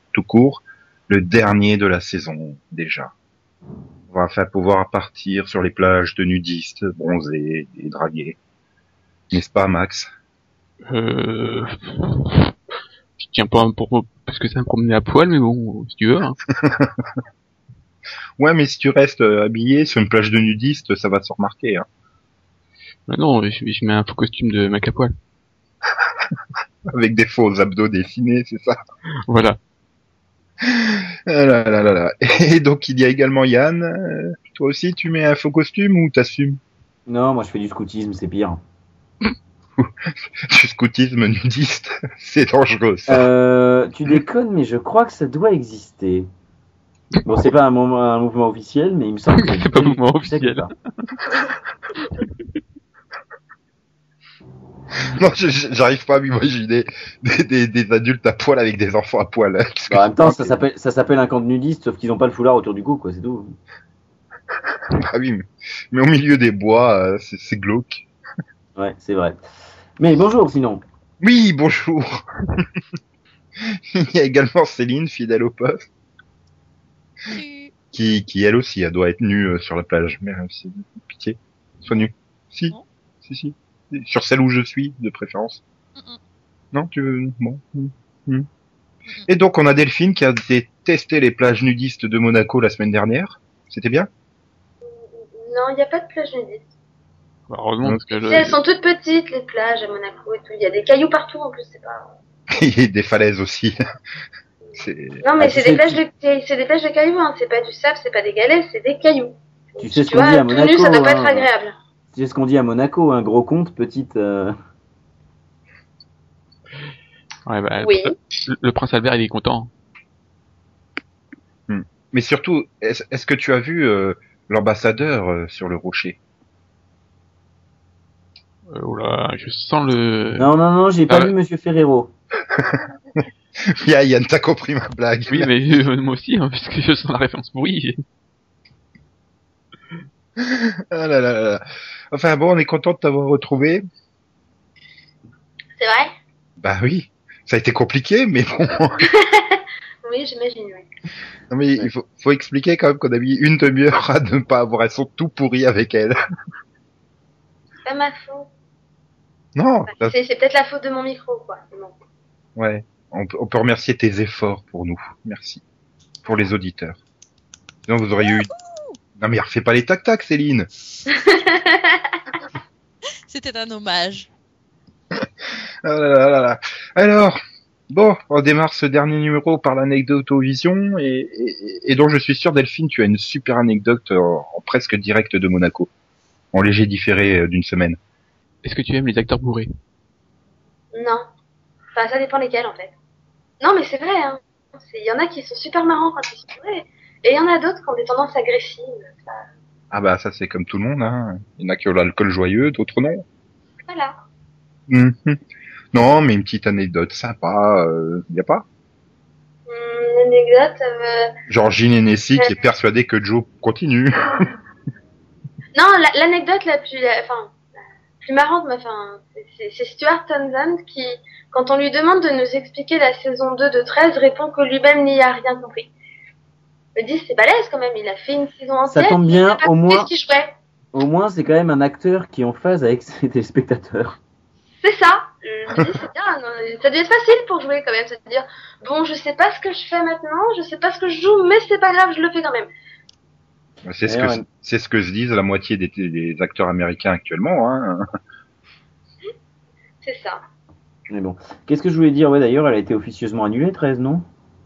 tout court, le dernier de la saison déjà. On va faire pouvoir partir sur les plages de nudistes, bronzés et dragués. N'est-ce pas Max Euh... Je tiens pas un pour parce que c'est un promené à poil, mais bon, si tu veux. hein. Ouais mais si tu restes euh, habillé sur une plage de nudistes, ça va se remarquer. Hein. Mais Ah non, je, je mets un faux costume de mec à poil. Avec des faux abdos dessinés, c'est ça Voilà. Ah là là là là. Et donc il y a également Yann. Euh, Toi aussi tu mets un faux costume ou t'assumes Non, moi je fais du scoutisme, c'est pire. Du scoutisme nudiste, c'est dangereux ça. Euh, tu déconnes, mais je crois que ça doit exister. Bon, c'est pas un, moment- un mouvement officiel, mais il me semble. que- C'est pas un mouvement officiel. pas. Non, je- je- j'arrive pas à m'imaginer des, des, des adultes à poil avec des enfants à poil. hein, parce que- Bah, en même temps, ça s'appelle ça s'appelle un camp de nudistes, sauf qu'ils n'ont pas le foulard autour du cou, quoi, c'est tout. ah oui, mais, mais au milieu des bois, euh, c'est c'est glauque. Ouais, c'est vrai. Mais bonjour, sinon. Oui, bonjour. Il y a également Céline, fidèle au poste, qui, qui elle aussi, elle doit être nue euh, sur la plage. Mais euh, c'est pitié, sois nue. Si, Non. si, si. Sur celle où je suis, de préférence. Mm-mm. Non, tu veux bon. mm, mm. Et donc on a Delphine qui a testé les plages nudistes de Monaco la semaine dernière. C'était bien Non, il n'y a pas de plage nudiste. Bah, heureusement, parce que Tu sais, elles je... sont toutes petites, les plages à Monaco et tout. Il y a des cailloux partout en plus, c'est pas. Et des falaises aussi. C'est Non, mais Ah, c'est tu sais, des, plages de... c'est c'est des plages de cailloux, hein. c'est pas du sable, c'est pas des galets, c'est des cailloux. Tu sais ce Tu qu'on dit vois, à tout nu, ça Monaco. doit pas être hein. agréable. Tu sais ce qu'on dit à Monaco, un gros compte, petite. euh, ouais, bah, Oui. le- Le prince Albert, il est content. Mais surtout, est-ce est-ce que tu as vu euh, l'ambassadeur euh, sur le rocher Euh, oh là, je sens le... Non, non, non, j'ai Ah pas ouais. vu Monsieur Ferrero. Yann, Yann, t'as compris ma blague Oui, mais euh, moi aussi, hein, parce que je sens la référence pourrie. Ah là là là là. Enfin bon, on est content de t'avoir retrouvé. C'est vrai Bah oui, ça a été compliqué, mais bon. Oui, j'imagine, oui. Non, mais il faut, faut expliquer quand même qu'on a mis une demi-heure à ne pas avoir un son tout pourri avec elle. C'est pas ma faute. Non, Enfin, ça- c'est c'est peut-être la faute de mon micro, quoi. Mais bon. Ouais. On, peut- on peut remercier tes efforts pour nous. Merci. Pour les auditeurs. Sinon, vous auriez eu. Non, mais refais pas les tac-tac, Céline. C'était un hommage. Ah là là là là. Alors, bon, on démarre ce dernier numéro par l'anecdote au vision et, et, et dont je suis sûr, Delphine, tu as une super anecdote en, en presque direct de Monaco. En léger différé euh, d'une semaine. Est-ce que tu aimes les acteurs bourrés Non. Enfin, ça dépend lesquels, en fait. Non, mais c'est vrai, hein. C'est- Il y en a qui sont super marrants quand ils sont vrais. Et il y en a d'autres qui ont des tendances agressives. Ah bah, ça c'est comme tout le monde, hein. Il y en a qui ont l'alcool joyeux, d'autres non. Voilà. Mhm. Non, mais une petite anecdote sympa, euh, y a pas Hum, anecdote. euh, Georgine Hennessy qui est persuadée que Joe continue. Non, la- l'anecdote la plus, la- enfin, la plus marrante, mais enfin, c'est- c'est Stuart Townsend qui, quand on lui demande de nous expliquer la saison 2 de 13, répond que lui-même n'y a rien compris. Je me dis, c'est balèze quand même, il a fait une saison Ça entière. tombe il bien, sait pas au moins, Qu'est-ce qu'il jouait au moins, c'est quand même un acteur qui est en phase avec ses téléspectateurs. C'est ça. Je me dis, c'est bien, non, ça devait être facile pour jouer quand même, se dire, bon, je sais pas ce que je fais maintenant, je sais pas ce que je joue, mais c'est pas grave, je le fais quand même. C'est ce, Eh que- ouais. c'est ce que se disent la moitié des, des acteurs américains actuellement. Hein. C'est ça. Mais bon. Qu'est-ce que je voulais dire Ouais, d'ailleurs, elle a été officieusement annulée, 13, non